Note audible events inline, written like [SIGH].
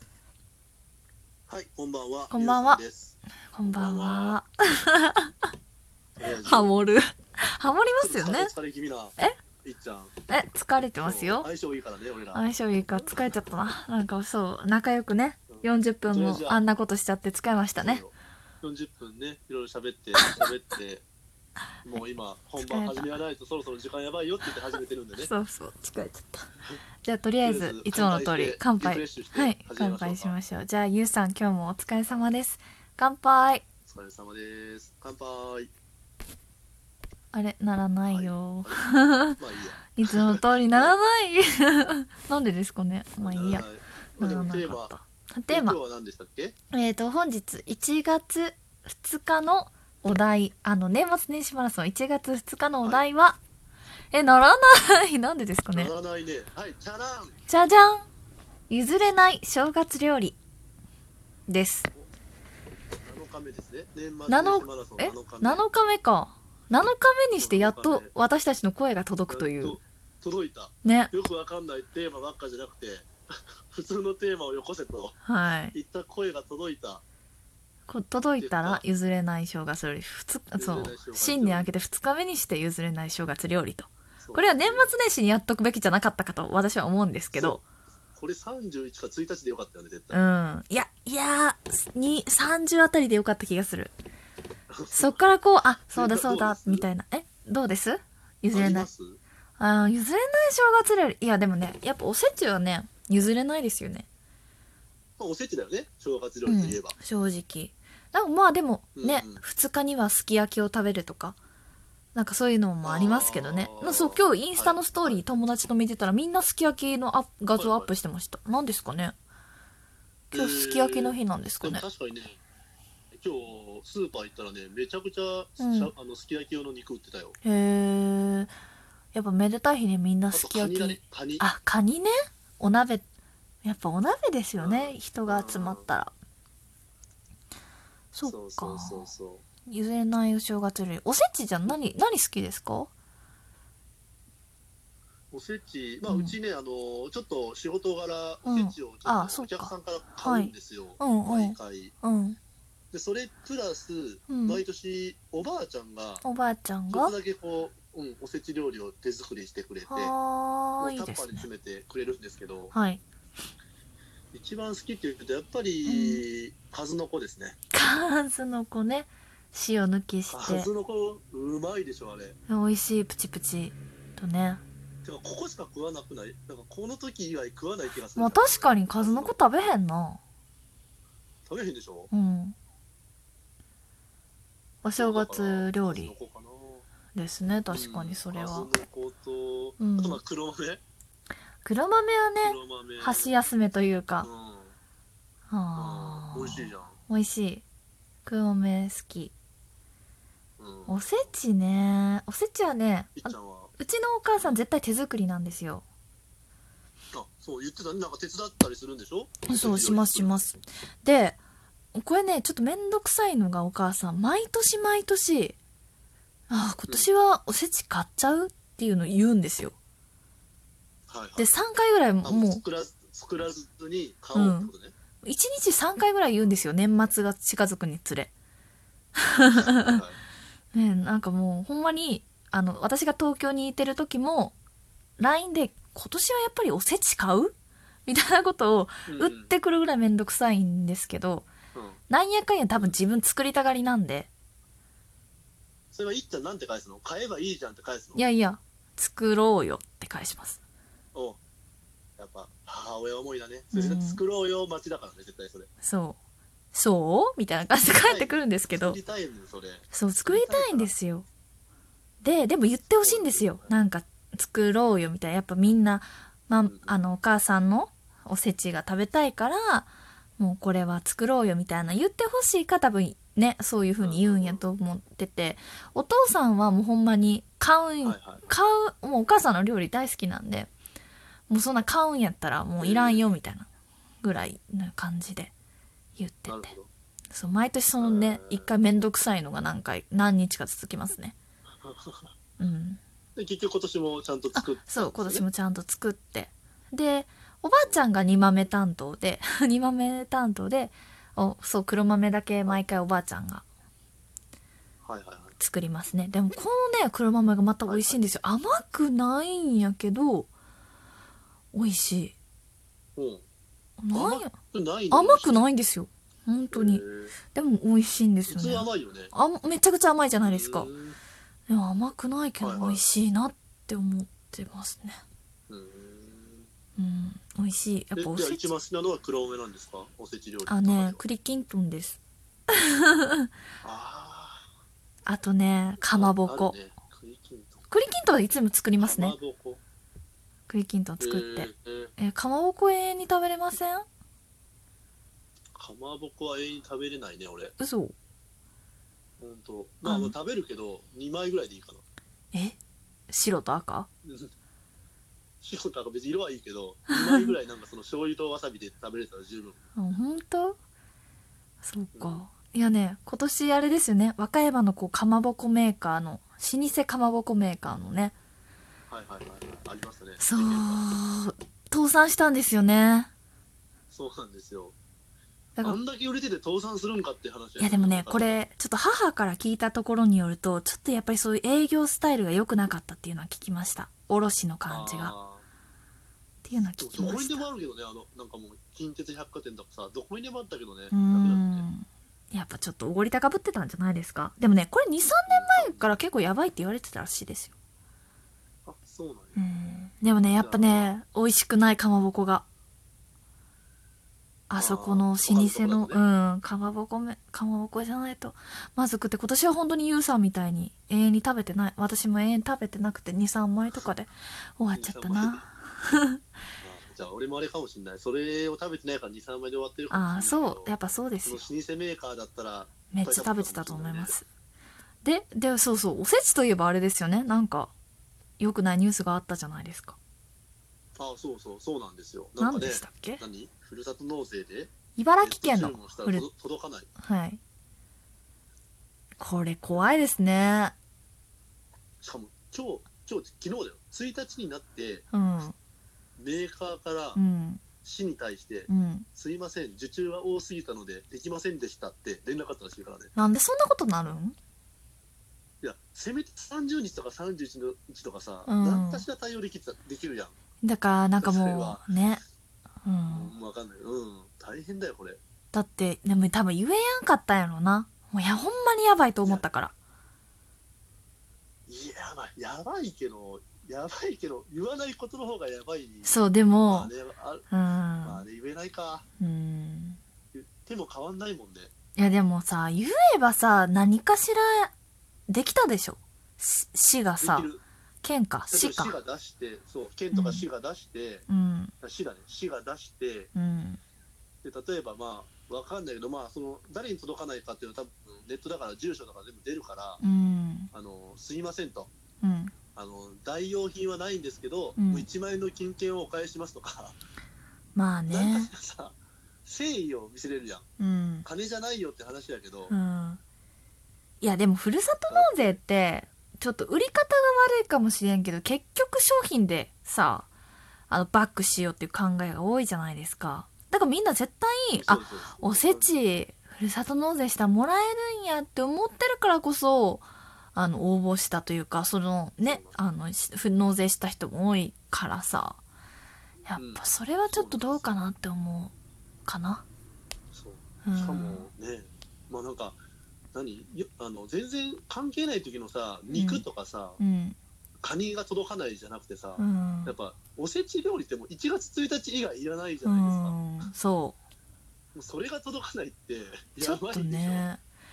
はい、こんばんは。こんばんはゆうさですこんばんはとりあえずハモるハモりますよね疲れ気味な。いっちゃん。え疲れてますよ相性いいからね、俺ら。相性いいから疲れちゃったななんかそう仲良くね40分もあんなことしちゃって疲れましたね。 40分ね、いろいろ [LAUGHS] 喋って、喋って。もう今、本番始めないと、そろそろ時間やばいよって言って始めてるんでね。そうそう疲れちゃったじゃあとりあえずとりあえずいつもの通り乾杯乾杯はしていリフレッシュして乾杯し始めましょうじゃあゆうさん今日もお疲れ様です乾杯お疲れ様です。[LAUGHS] 乾杯。あれならない [LAUGHS] よ、まあいいや。い、つもの通りならない [LAUGHS] なんでですかねまあいいやはい。まあなでらなかもテーっマ。たテーマ今日は何でしたっけえっ、と本日1月2日のお題あの年末年始マラソン1月2日のお題は、えならない [LAUGHS] なんでですかなねらないね。はい、チャランじゃじゃん譲れない正月料理です7日目ですね。年末年始なマのラソンえ7日目。 7日目か7日目にしてやっと私たちの声が届くといやっう届いた。ねよくわかんないテーマばっかじゃなくて [LAUGHS] 普通のテーマをよこせとはいいった声が届いたこ届いたら譲れない正月料理ふつそ譲れない正月料う理新年明けて2日目にして譲れない正月料理とそうこれは年末年始にやっとくべきじゃなかったかと私は思うんですけどそうこれ31か1日でよかったよね絶う対、んいやいやーに30あたりでよかった気がする [LAUGHS] そっからこうあそうだそうだみたいなえどうです譲あれりないますあー譲れない正月料理いやでもねやっぱおせちはね譲れないですよね、まあおせちだよね正月料う理とんいえば、、正直なんかまあでもね、うんうん2日にはすき焼きを食べるとかなんかそういうのもありますけどねあーなそう今日インスタのストーリー、はい友達と見てたらみんなすき焼きのアップ画像アップしてました、なんですかね今日すき焼きの日なんですかでもね、確かにね今日スーパー行ったらねめちゃくちゃ、うんしゃあのすき焼き用の肉売ってたよへえやっぱめでたい日にみんなあすときカ焼ニきだねカニあカニねお鍋やっぱお鍋ですよね、うん人が集まったら、そっかそうそうそうそ譲れないお正月料理おせちじゃん何何好きですかうおせちまあうんうちね、あのちょっと仕事柄うおんせちをちょあっとそうおか客さんから買うんですよ、うんう毎ん回うんでそれプラス、うん毎年おばあちゃんがおばあちゃん一がつだけこう、うん、おせち料理を手作りしてくれてはーいいタッいパでーすにね詰めてくれるんですけどはい [LAUGHS] 一番好きっていうとやっぱり、数の子ですね数の子ね塩抜きして数の子うまいでしょあれて美味しいプチプチとねかここしか食わなくないなんかこの時以外食わない気がするまあ確かに数の子食食べへんなべへんでしょうんお正月料だ理から数の子かなですね確かにそれうはん数の子と、うんあとまあ黒豆黒豆はね黒豆箸休めというか、うん、あうーん、美味しいじゃん、美味しい黒豆好きうん、おせちねおせちはねいっあちゃんはうちのお母さん絶対手作りなんですよあそう言ってたねなんか手伝ったりするんでしょそうしますしすますでこれねちょっとめんどくさいのがお母さん毎年毎年ああ今年はおせち買っちゃうっていうの言うんですよはい、はい、で3回ぐらいもあもうも作らず作らずに買おうってことね、う1日3回ぐらい言うんですよ年末が近づくにつれはいねえなんかもうほんまにあの私が東京にいてる時も LINE で「今年はやっぱりおせち買う?」みたいなことをうん [LAUGHS] 打ってくるぐらいめんどくさいんですけど、うん、なんやかんや多分自分作りたがりなんでそれはいっちゃんなんて返すの買えばいいじゃんって返すのいやいや作ろうよって返しますおうやっぱ母親思いだねそれ作ろうよ待ちだからね絶対それそうそうみたいな感じで返ってくるんですけど作りたいのよそれそう作りたいんですよででも言ってほしいんですよなんか作ろうよみたいなやっぱみんな、まんあ、あのお母さんのおせちが食べたいからもうこれは作ろうよみたいな言ってほしいか多分ねそういう風に言うんやと思っててお父さんはもうほんまに買うん、はいはい買うもうお母さんの料理大好きなんでもうそんな買うんやったらもういらんよみたいなぐらいな感じで言ってなるてほどそう毎年そのねうん一回面倒くさいのが何回何日か続きます [LAUGHS] ねうんで結局今年もちゃんと作ってそう今年もちゃんと作ってでおばあちゃんが煮豆担当で [LAUGHS] 煮豆担当でおそう黒豆だけ毎回おばあちゃんがはいはいはい作りますねでもこのね黒豆がまた美味しいんですよ甘くないんやけど美味しいうんなんやこれないの甘くないんですよ本当へにーでも美味しいんですよ普通ね甘いよねあんめちゃくちゃ甘いじゃないですかうんでも甘くないけどはいはい美味しいなって思ってますねうんうん美味しいやえっぱおじゃあせ一ち番好きなのは黒梅なんですかおせち料理あね栗きんとんですああとねーかまぼこあるね栗きんとん栗きんとんはいつも作りますかねまぼこ栗きんとん作ってえーえーえかまぼこ永遠に食べれませんかまぼこは永遠に食べれないね俺嘘ほんとまあうんまあ食べるけど2枚ぐらいでいいかな [LAUGHS] え白と赤白なんか別に色はいいけど2枚ぐらいなんかその醤油とわさびで食べれたら十分あ本当そうかいやね今年あれですよね和歌山のこうかまぼこメーカーの老舗かまぼこメーカーのねはいはいはいはいありますね [LAUGHS] そう倒産したんですよねそうなんですよだかあらんだけ売れてて倒産するんかって話いやでもねこはれちょっと母から聞いたところによるとちょっとやっぱりそういう営業スタイルが良くなかったっていうのは聞きました卸の感じがっあていうのはー聞きどまこにしでたもあるけどねあのなんかもう近鉄百貨店とかさどこにでもあったけどねうーんやっぱちょっとおごり高ぶってたんじゃないですかでもねこれ23年前から結構やばいって言われてたらしいですよあそうなんやうんでもねやっぱね美味しくないかまぼこがあそこの老舗のあうー他のとこだとんかまぼこめかまぼこじゃないとまずくて今年は本当にユウさんみたいに永遠に食べてない私も永遠に食べてなくて23枚とかで終わっちゃったな [LAUGHS] あじゃあ俺もあれかもしんないそれを食べてないから23枚で終わってるかもああーしんないけどそうやっぱそうですそよの老舗メーカーだったらめっちゃ食べてたと思いますででそうそうおせちといえばあれですよねなんか良くないニュースがあったじゃないですかあそうそうそうなんですよな何んかねでしたっけ何ふるさと納税で茨城県のネット注文したふらる届届かないはい。これ怖いですね。しかも今日今日昨日だよ1日になってうん。メーカーからうん。市に対して、うん。すいません受注は多すぎたのでできませんでしたって連絡あったらしいからねなんでそんなことなるんいやせめて30日とか31日とかさ、うん何かしら対応できたできるやん、だから、なんかそれもはう、ね。うん。分かんないうん大変だよこれだって、でも多分言えやんかったんやろな。もういや、ほんまにやばいと思ったから。いやばいやばいけどやばいけど言わないことの方がやばいそう、でも、まあねあうまあん。ね言えないかうん。言っても変わんないもんねいや、でもさ、言えばさ、何かしら、できたでしょ。し市がでさき、る県か、だけど市か市。が出してそう県とか市が出して、うん。市だね市が出してうん。で例えばまあわかんないけどまあその誰に届かないかっていうのは多分ネットだから住所とか全部出るから、うん。あのすいませんとうん。あの代用品はないんですけど、うんもう1万円の金券をお返ししますとか、まあなんねか。さ誠意を見せれるやんうん。金じゃないよって話やけど、うんいやでもふるさと納税ってちょっと売り方が悪いかもしれんけど結局商品でさあのバックしようっていう考えが多いじゃないですかだからみんな絶対そうあそうそうおせちふるさと納税したらもらえるんやって思ってるからこそあの応募したというかそのねあのしふ納税した人も多いからさやっぱそれはちょっとどうかなって思うかな。そううん、しかもねまあなんか何よあの全然関係ない時のさ肉とかさ、うんカニが届かないじゃなくてさ、うんやっぱおせち料理ってもう1月1日以外いらないじゃないですか、もうん、そううそれが届かないってうちょやっばいでしとょ、ねっ